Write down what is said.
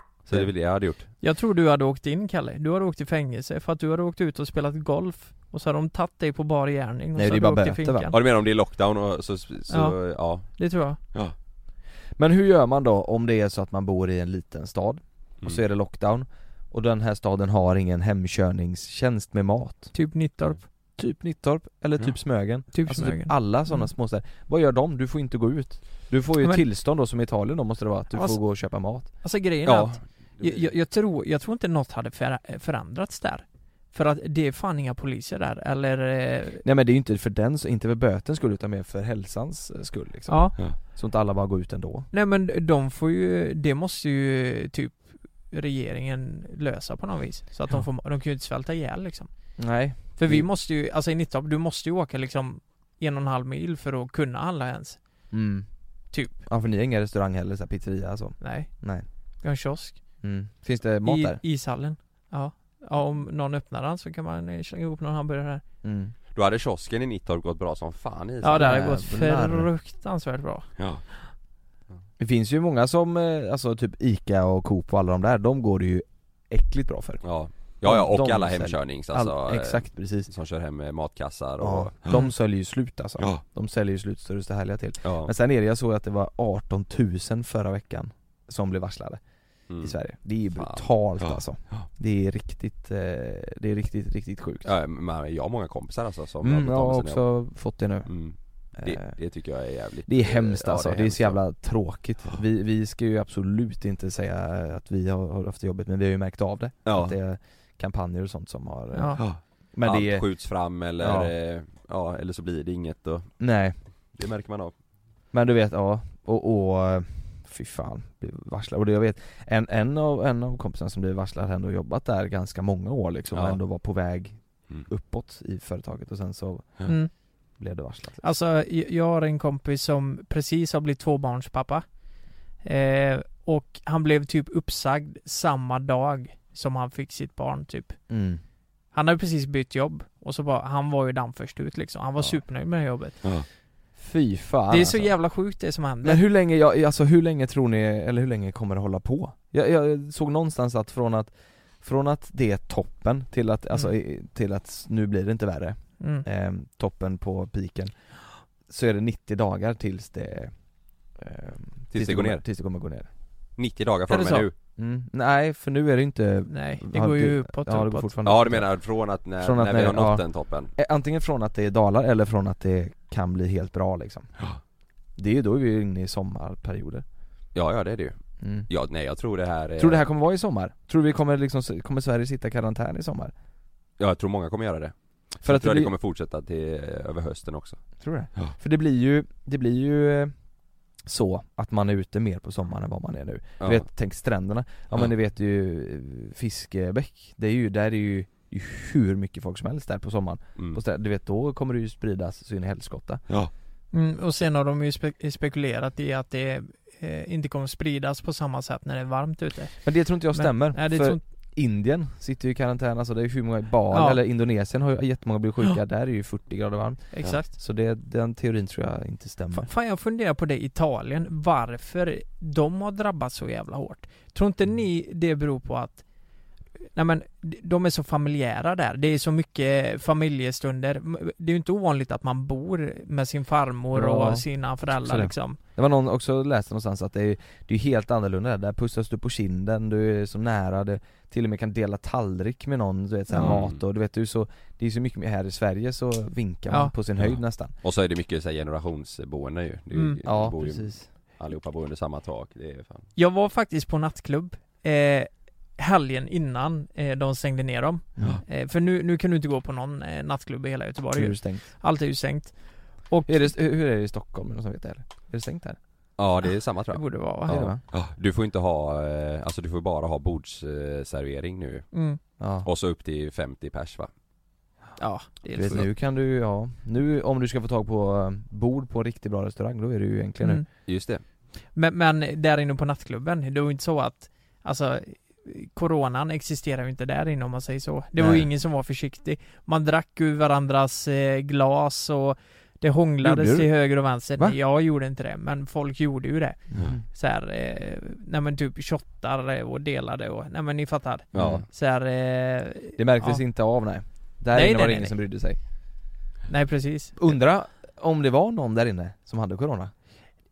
Så det är väl det jag hade gjort Jag tror du hade åkt in Kalle, du hade åkt i fängelse för att du hade åkt ut och spelat golf Och så hade de tagit dig på bar gärning och Nej, så det är hade du bara åkt i böter, va? finkan. Ja du menar om det är lockdown och så, så ja. Ja. ja. Det tror jag Men hur gör man då om det är så att man bor i en liten stad och så är Mm. det lockdown och den här staden har ingen hemkörningstjänst med mat? Typ Nittorp typ Nittorp eller Ja. typ Smögen. Typ Alltså Smögen. typ alla sådana Mm. småstäder. Vad gör de? Du får inte gå ut. Du får ju Ja, men- tillstånd då som i Italien då måste det vara, att du Alltså- får gå och köpa mat. Alltså grejen är Ja. att jag, jag, jag, tror, jag tror inte något hade föra- förändrats där. För att det är fan inga poliser där, eller... eh, Nej men det är ju inte för den, inte för bötens skull utan mer för hälsans eh, skull liksom. Ja, Så inte alla bara går ut ändå. nej men de får ju, det måste ju typ regeringen lösa på något vis. Så att Ja. de, får, de kan ju inte svälta ihjäl liksom. Nej. För vi Mm. måste ju, alltså i Nittorp, du måste ju åka liksom en och en halv mil för att kunna handla ens. Mm. Typ. Ja för ni har ingen restaurang heller, så här pizzeria alltså. Nej, Nej. vi har en kiosk. Mm. Finns det mat I där? ishallen. Ja. ja, om någon öppnar den så kan man eh, slänga ihop någon hamburgare där. Mm. Då hade kiosken i Nittorp gått bra som fan i Ja, det hade Jävlar. gått fruktansvärt bra. ja. Det finns ju många som, eh, alltså typ ICA och Coop och alla de där, de går det ju äckligt bra för. ja Ja ja, och De alla säljer- hemkörnings alltså, All, eh, exakt, precis. Som kör hem eh, matkassar och Ja, de säljer ju slut alltså. Ja. De säljer ju slut så det står härliga till. ja. Men sen är det, jag såg att det var 18 000 förra veckan som blev varslade Mm. i Sverige. Det är Fan. brutalt Ja. alltså. Ja. Det är riktigt, eh, det är riktigt, riktigt sjukt. Ja, men jag har många kompisar alltså som har Mm, jag blivit av har med sina jobb. också fått det nu. mm. Eh, det, det tycker jag är jävligt eh, Det är hemskt Ja, alltså, det är, hemskt, så jävla tråkigt. Ja. Vi, vi ska ju absolut inte säga att vi har har haft det jobbigt men vi har ju märkt av det. ja. Att det är kampanjer och sånt som har... eh, Ja. Men Allt det är... skjuts fram eller, Ja. ja. ja eller så blir det inget och Nej. det märker man av Men du vet, ja. Och, och eh, fy fan, blir varslad. Och det jag vet, en, en, av, en av kompisarna som blev varslad hade ändå jobbat där ganska många år liksom och Ja. ändå var på väg Mm. uppåt i företaget och sen så Mm. blev det varslat. Alltså, jag- jag har en kompis som precis har blivit tvåbarnspappa. Eh, och han blev typ uppsagd samma dag som han fick sitt barn typ. Mm. Han hade precis bytt jobb och så bara, han var ju den först ut liksom. Han var Ja. supernöjd med det jobbet. Fy fan det är så alltså. jävla sjukt det som händer. Men hur länge, jag, alltså hur länge tror ni, eller hur länge kommer det hålla på? Jag, jag såg någonstans att från att Från att det är toppen till att, alltså, Mm. i- till att nu blir det inte värre, Mm. eh, toppen på piken Så är det 90 dagar tills det eh, Tills det går kommer, ner Tills det kommer gå ner 90 dagar från Är och det med så? nu mm. Nej för nu är det inte Nej, det har går ju det- uppåt ja, det går uppåt. fortfarande Ja du uppåt. menar från att när, Från att när när- vi har nått ja. den toppen? Eh, Antingen från att det dalar eller från att det kan bli helt bra liksom Det är ju då vi är inne i sommarperioder Ja ja det är det ju mm. Ja nej jag tror det här är, Tror du det här kommer vara i sommar? Tror du vi kommer liksom, kommer Sverige sitta i karantän i sommar? Ja jag tror många kommer göra det För Jag att det tror att det blir, kommer fortsätta till eh, över hösten också tror du det? Ja. För det blir ju, det blir ju eh, så att man är ute mer på sommaren än vad man är nu. ja. Du vet, tänk stränderna. Ja, men Ja. ni vet ju eh, Fiskebäck, det är ju, där är ju det är ju hur mycket folk som helst där på sommaren. mm. På stränder, du vet då kommer det ju spridas så in i helskotta. ja. Mm, och sen har de ju spe- spekulerat i att det eh, inte kommer spridas på samma sätt när det är varmt ute. Men det tror inte jag Men- stämmer. Nej, det för tror inte- Indien sitter ju i karantän, alltså det är ju hur många, Bali Ja. eller Indonesien har ju jättemånga blivit sjuka, där är det ju 40 grader varmt. Exakt. Så det, den teorin tror jag inte Fa- stämmer. Fan jag funderar på det, Italien, varför de har drabbats så jävla hårt. Tror inte Mm. ni det beror på att Nej men, d- de är så familjära där. Det är så mycket familjestunder. M- Det är ju inte ovanligt att man bor med sin farmor Ja. och sina Så föräldrar det. liksom. Det var någon också läste någonstans att det är, det är helt annorlunda där, där pussas du på kinden, du är så nära, du till och med kan dela tallrik med någon, du vet såhär Mm. mat och du vet du är så, det är så mycket mer här i Sverige så vinkar man Ja. på sin höjd Ja. nästan Och så är det mycket så här, generationsboende ju, det är, ju- Mm. det Ja bor ju, precis Allihopa bor under samma tak, det är fan Jag var faktiskt på nattklubb eh, helgen innan eh, de stängde ner dem. ja. Eh, för nu, nu kan du inte gå på någon eh, nattklubb i hela Göteborg. Hur är ju. det stängt? Allt är ju stängt. Och Är det, hur är det i Stockholm? Är det Någon som vet det eller? Är det stängt här? Ja det är samma tror det jag borde vara va? Ja. Ja. Är det, va? Ja, Du får inte ha, eh, alltså du får bara ha bordsservering nu Mm. ja. Och så upp till 50 pers va? Ja, det är Du vet, sjukt. nu kan du, ja, nu om du ska få tag på eh, bord på en riktigt bra restaurang då är det ju egentligen Mm. nu Just det Men, men där inne på nattklubben, det var ju inte så att, alltså Coronan existerar ju inte där inne om man säger så. Det var ju Nej. ingen som var försiktig. Man drack ur varandras eh, glas och det Gjorde hånglades du? till höger och vänster. Va? Nej, Jag gjorde inte det, men folk gjorde ju det. mm. Så här, eh, nej men typ shottar och delade och, nej men ni fattar. Ja, Så här, eh, Det märktes ja. inte av nej Där Nej, inne var nej, det nej, ingen nej. som brydde sig Nej precis. Undra om det var någon där inne som hade corona?